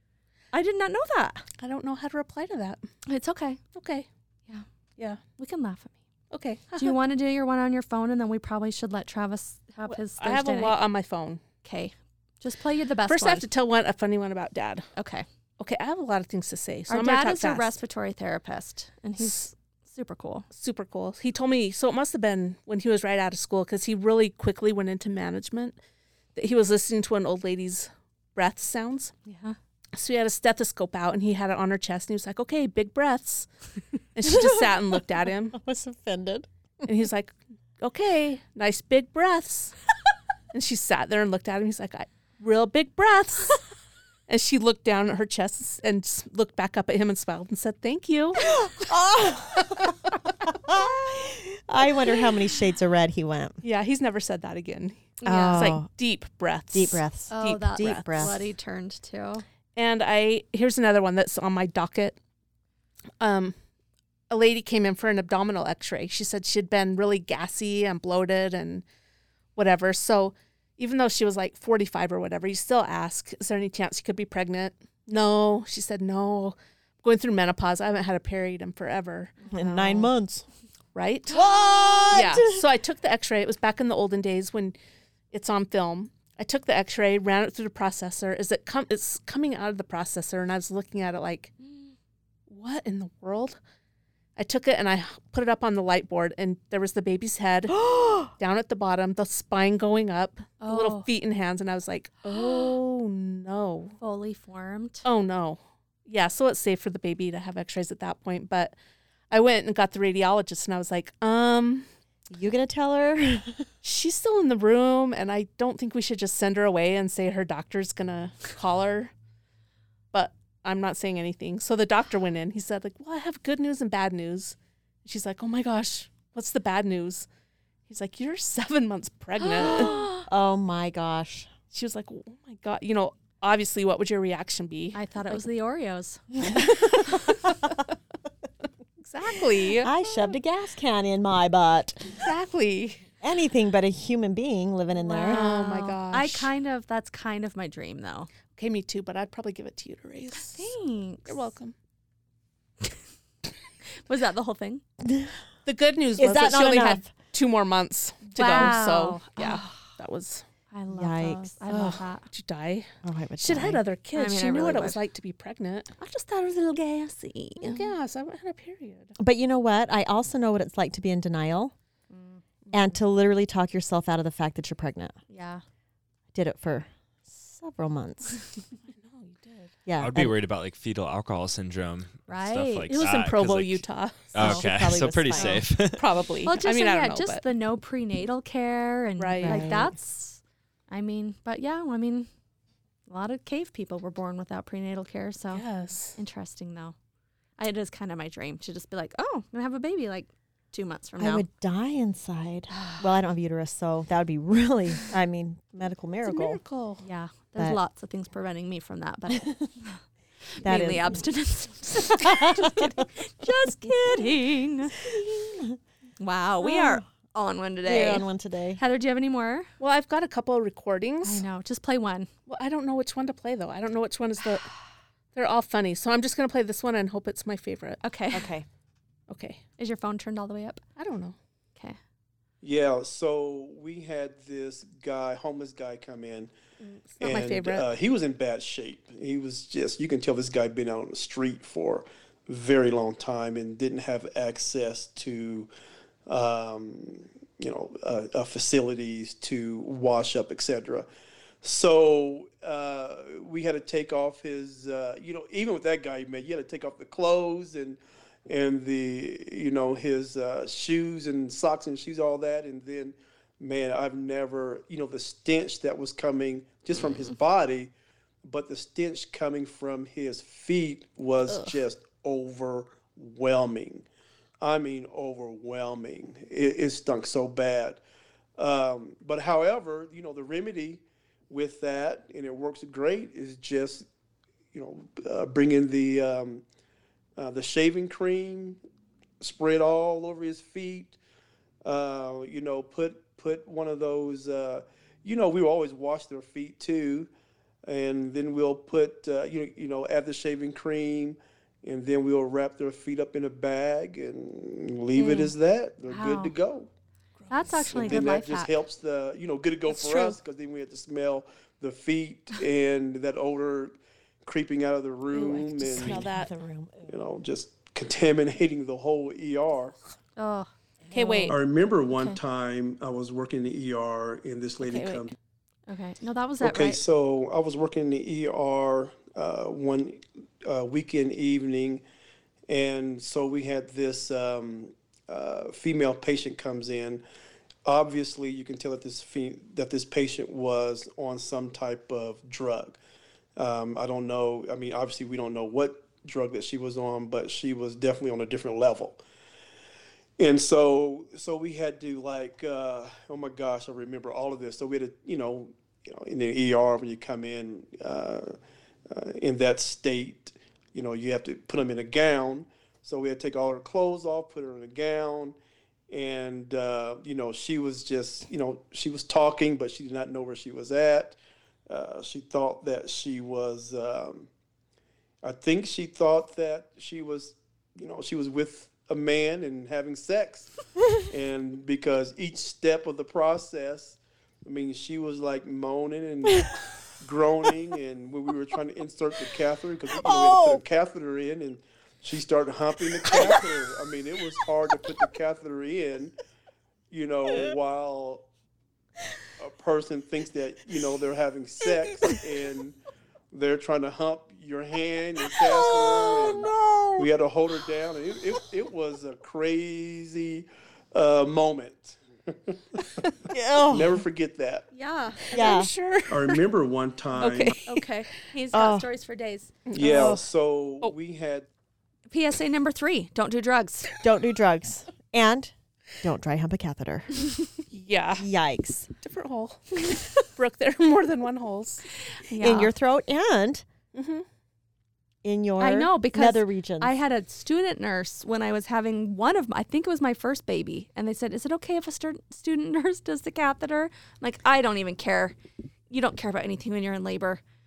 I did not know that. I don't know how to reply to that. It's okay. Okay. Yeah. Yeah. We can laugh at me. Okay. Do you want to do your one on your phone? And then we probably should let Travis have his Thursday I have a night. lot on my phone. Okay. Just play you the best First, I one. have to tell one a funny one about dad. okay. Okay, I have a lot of things to say. So Our I'm gonna dad talk is a fast. respiratory therapist, and he's super cool. super cool. He told me so. It must have been when he was right out of school because he really quickly went into management. That he was listening to an old lady's breath sounds. Yeah. So he had a stethoscope out and he had it on her chest and he was like, "Okay, big breaths," and she just sat and looked at him I was offended. and he's like, "Okay, nice big breaths," and she sat there and looked at him. He's like, I, "Real big breaths." And she looked down at her chest and s- looked back up at him and smiled and said, "Thank you." I wonder how many shades of red he went. Yeah, he's never said that again. Yeah. It's Oh. like deep breaths. Deep breaths. Oh, Deep- that deep that's breaths. what he turned to. And I here's another one that's on my docket. Um, a lady came in for an abdominal X-ray. She said she'd been really gassy and bloated and whatever. So even though she was like 45 or whatever, you still ask, "Is there any chance you could be pregnant?" No, she said, "No, going through menopause. I haven't had a period in forever." In nine months. Right? What? Yeah. So I took the x ray. It was back in the olden days when it's on film. I took the x ray, ran it through the processor. Is it com- it's coming out of the processor and I was looking at it like, what in the world? I took it and I put it up on the light board and there was the baby's head down at the bottom, the spine going up, the Oh. little feet and hands, and I was like, Oh no. Fully formed. Oh no. Yeah, so it's safe for the baby to have x-rays at that point, but I went and got the radiologist and I was like, "Um, You gonna tell her? she's still in the room and i don't think we should just send her away and say her doctor's gonna call her but I'm not saying anything. So the doctor went in. He said, like, well, I have good news and bad news. She's like, oh my gosh, what's the bad news? He's like, you're seven months pregnant. Oh my gosh. she was like, oh my God. You know, obviously, what would your reaction be? I thought it was the Oreos. Exactly. I shoved a gas can in my butt. exactly. Anything but a human being living in there. Oh my Wow. I gosh. kind of that's kind of my dream though. Okay, me too, but I'd probably give it to you to raise. Thanks. You're welcome. Was that the whole thing? The good news Is was that that, she not only had enough? two more months to go. Wow. So yeah, that was. I love Yikes. those. I love Ugh. that. Did you die? Oh, I would She'd die. had other kids. I mean, she I knew really what it would. was like to be pregnant. I just thought it was a little gassy. Oh, Yeah, so I had a period. But you know what? I also know what it's like to be in denial Mm. and to literally talk yourself out of the fact that you're pregnant. Yeah. Did it for several months. No, you did. Yeah. I'd be and worried about like fetal alcohol syndrome, Right. Stuff like It was that, in 'cause, Provo, like- Oh, Utah. So she Okay, probably so was pretty fine. safe. Probably. Well, just I mean, uh, I yeah, don't know, just but the no prenatal care and Right. like Right. that's. I mean, but yeah, I mean, a lot of cave people were born without prenatal care, so yes. interesting though. I, it is kind of my dream to just be like, oh, I'm gonna have a baby like two months from I now. would die inside. Well, I don't have uterus, so that would be really, I mean, medical It's a miracle. miracle. yeah, there's But- lots of things preventing me from that, but That mainly is- abstinence. just kidding. Just kidding. Wow, we are on one today. We're on one today. Heather, do you have any more? Well, I've got a couple of I recordings. know. Just play one. Well, I don't know which one to play though. I don't know which one is the. They're all funny, so I'm just gonna play this one and hope it's my favorite. Okay. Okay. Okay. Is your phone turned all the way up? I don't know. Okay. Yeah, so we had this guy, homeless guy, come in, It's not my and, favorite. Uh, he was in bad shape. He was just, you can tell this guy had been out on the street for a very long time and didn't have access to, um, you know, uh, uh, facilities to wash up, etc. So uh, we had to take off his, uh, you know, even with that guy, man, you had to take off the clothes and and the, you know, his uh, shoes and socks and shoes, all that, and then, man, I've never, you know, the stench that was coming just from his body, but the stench coming from his feet was just overwhelming. I mean, overwhelming. It, it stunk so bad. Um, but however, you know, the remedy with that, and it works great, is just, you know, uh, bring in the um, uh, the shaving cream, spread all over his feet. Uh, you know, put put one of those. Uh, you know, we always wash their feet too, and then we'll put uh, you know, you know add the shaving cream, and then we'll wrap their feet up in a bag and leave it as that. They're good to go. That's actually a And then good that life just hack. helps the you know good to go for true. us because then we had to smell the feet and that odor creeping out of the room and Smell Uh, that. The room. you know just contaminating the whole ER. Oh, Okay, wait. I remember one time I was working in the ER and this lady Okay, wait. comes. okay. No, that was that Okay, right. so I was working in the ER uh, one uh, weekend evening, and so we had this um, uh, female patient comes in. Obviously, you can tell that this fe- that this patient was on some type of drug. Um, I don't know. I mean, obviously, we don't know what drug that she was on, but she was definitely on a different level. And so, so we had to like, uh, oh my gosh, I remember all of this. So we had to, you know, you know, in the ER when you come in uh, uh, in that state, you know, you have to put them in a gown. So we had to take all her clothes off, put her in a gown, and uh, you know, she was just, you know, she was talking, but she did not know where she was at. Uh, she thought that she was. Um, I think she thought that she was, you know, she was with a man and having sex. and because each step of the process, I mean, she was like moaning and groaning. And when we were trying to insert the catheter, because you know, we had to put a catheter in, and she started humping the catheter. I mean, it was hard to put the catheter in, you know, while a person thinks that, you know, they're having sex and they're trying to hump your hand and cast Oh, her. and We had to hold her down. And it, it, it was a crazy uh, moment. Oh, Never forget that. Yeah. yeah. sure. I remember one time. Okay. Okay. He's got Oh. stories for days. Yeah. So we had PSA number three don't do drugs. Don't do drugs. And don't dry hump a catheter. Yeah. Yikes. Different hole. Brooke, there are more than one holes. In your throat and Mm-hmm. in your I know, because nether regions. I had a student nurse when I was having one of my, I think it was my first baby, and they said, "Is it okay if a stu- student nurse does the catheter?" I'm like, I don't even care. You don't care about anything when you're in labor.